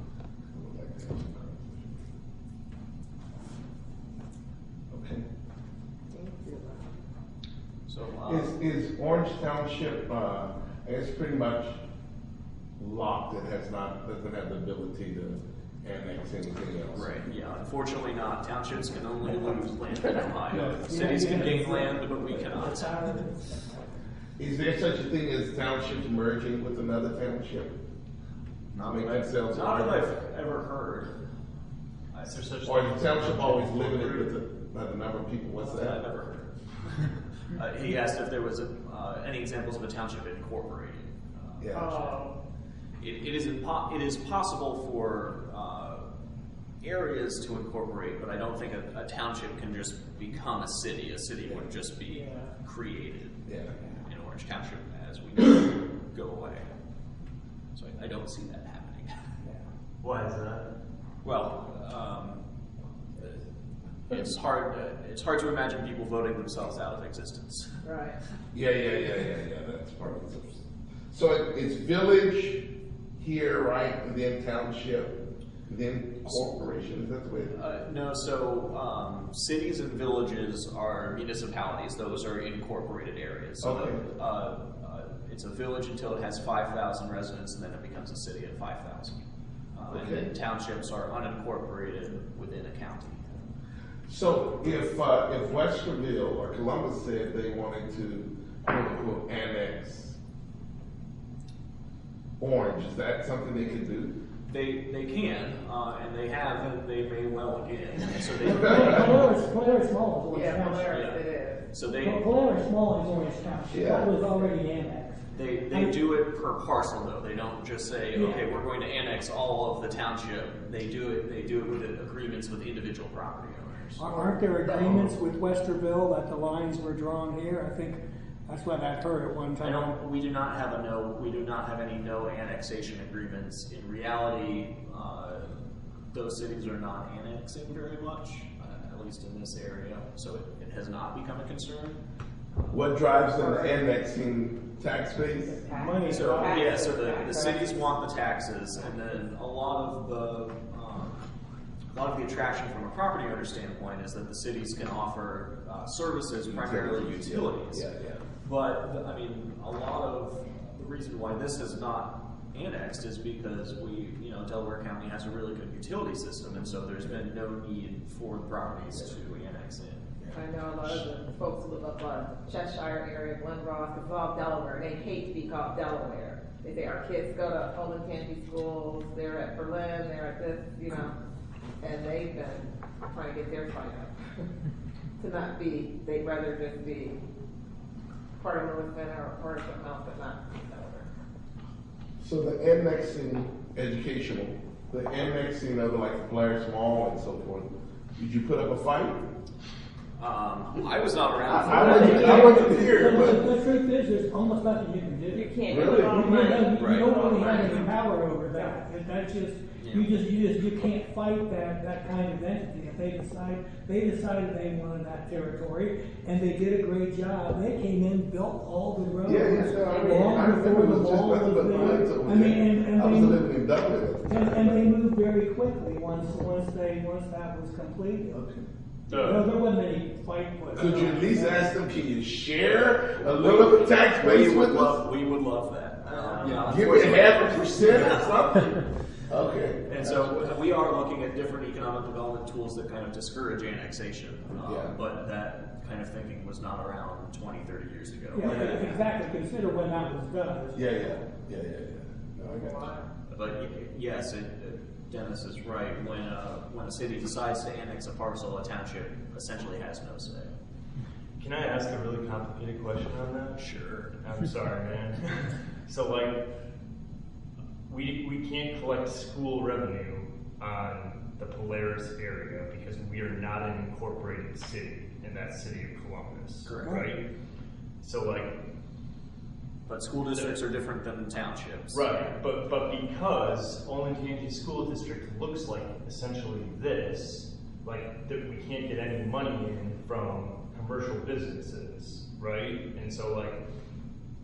Okay. So, uh, Is, is Orange Township, uh, it's pretty much locked, it has not, doesn't have the ability to annex anything else. right, yeah, unfortunately not. Townships can only lose land in Ohio. Cities can gain land, but we cannot. Is there such a thing as townships merging with another township? Not Make that I've- themselves Not that larger. I've ever heard. Is there such? Or is the township always limited with the, by the number of people, what's Not that I've that? ever heard. Uh, he asked if there was, uh, any examples of a township incorporated. Uh, Yeah, Oh, It, it is impo- it is possible for, uh, areas to incorporate, but I don't think a, a township can just become a city. A city would just be Yeah. created yeah. in Orange Township as we go- go away. So I, I don't see that happening. Why is that? Well, um, it's hard, it's hard to imagine people voting themselves out of existence. right. Yeah, yeah, yeah, yeah, yeah, that's part of it. So it- it's village here, right, and then township, then corporation, is that the way? it- Uh, no, so um, cities and villages are municipalities. Those are incorporated areas. So Okay. uh, uh, it's a village until it has 5,000 residents, and then it becomes a city at 5,000. Uh, And Okay. then townships are unincorporated within a county. So if, uh, if Westerville or Columbus said they wanted to, quote unquote, annex Orange, is that something they could do? They, they can, uh, and they have, and they may well again. So they, Polaris, Polaris Oh, Mall is Orange Yeah, Township. Polaris it is. so Pol- they, Polaris Mall is Orange Township, Yeah. that was already annexed. They, they do it per parcel though. They don't just say, okay, we're going to annex all of the township. They do it, they do it with agreements with individual property owners. Ar- Aren't there agreements with Westerville that the lines were drawn here? I think that's what I've heard at one I time. don't, we do not have a no, we do not have any no annexation agreements. In reality, uh, those cities are not annexing very much, uh, at least in this area. So it, it has not become a concern. What drives them to annexing tax base? Money, So, Taxes, yeah, so the, the cities want the taxes, and then a lot of the, um, a lot of the attraction from a property owner standpoint is that the cities can offer, uh, services, primarily utilities. Yeah, yeah. But, the- I mean, a lot of, the reason why this is not annexed is because we, you know, Delaware County has a really good utility system, and so there's been no need for the properties to annex in. I know a lot of the folks who live up on Cheshire area, Glenross, it's all Delaware, they hate to be called Delaware. They say our kids go to Olin Candy schools, they're at Berlin, they're at this, you know, and they've been trying to get their fight up. To not be, they'd rather just be part of Lewiston or, or something else, but not Delaware. So the annexing educational, the annexing of like the Polaris Mall and so forth, did you put up a fight? Um, I was not around. for I- I that. wasn't- I wasn't here, The- but. The the truth is, there's almost nothing you can do. You can't. Really? You don't- You don't really have Right. any power over that, That- that's just, you Yeah. just, you just, you can't fight that, that kind of entity, if they decide, they decided they wanted that territory, and they did a great job, they came in, built all the roads. Yeah, yeah, yeah. I mean, long I remember before it the was just wall nothing but was woods there. over I mean, and, there. and I was they- living in Dublin at the And, time. and they moved very quickly once, once they, once that was completed. No, there wasn't any fight. with- Could you at least ask them, can you share a little bit tax base We would with us? love- We would love that. Um, yeah, Give me unfortunately- half a percent or something? Okay. And so we are looking at different economic development tools that kind of discourage annexation. um, Yeah. But that kind of thinking was not around 20, 30 years ago. Yeah, exactly, consider when that was done. Yeah, yeah, yeah, yeah, yeah. No, I got But y- yes, it- it- Dennis is right. When a, when a city decides to annex a parcel, a township essentially has no say. Can I ask a really complicated question on that? Sure. I'm sorry, man. so like, we we can't collect school revenue on the Polaris area because we are not an incorporated city in that city of Columbus. Correct. Right. So like, But school districts are different than townships. Right, but, but because Olin Candy School District looks like essentially this, like, that we can't get any money in from commercial businesses, right? And so like,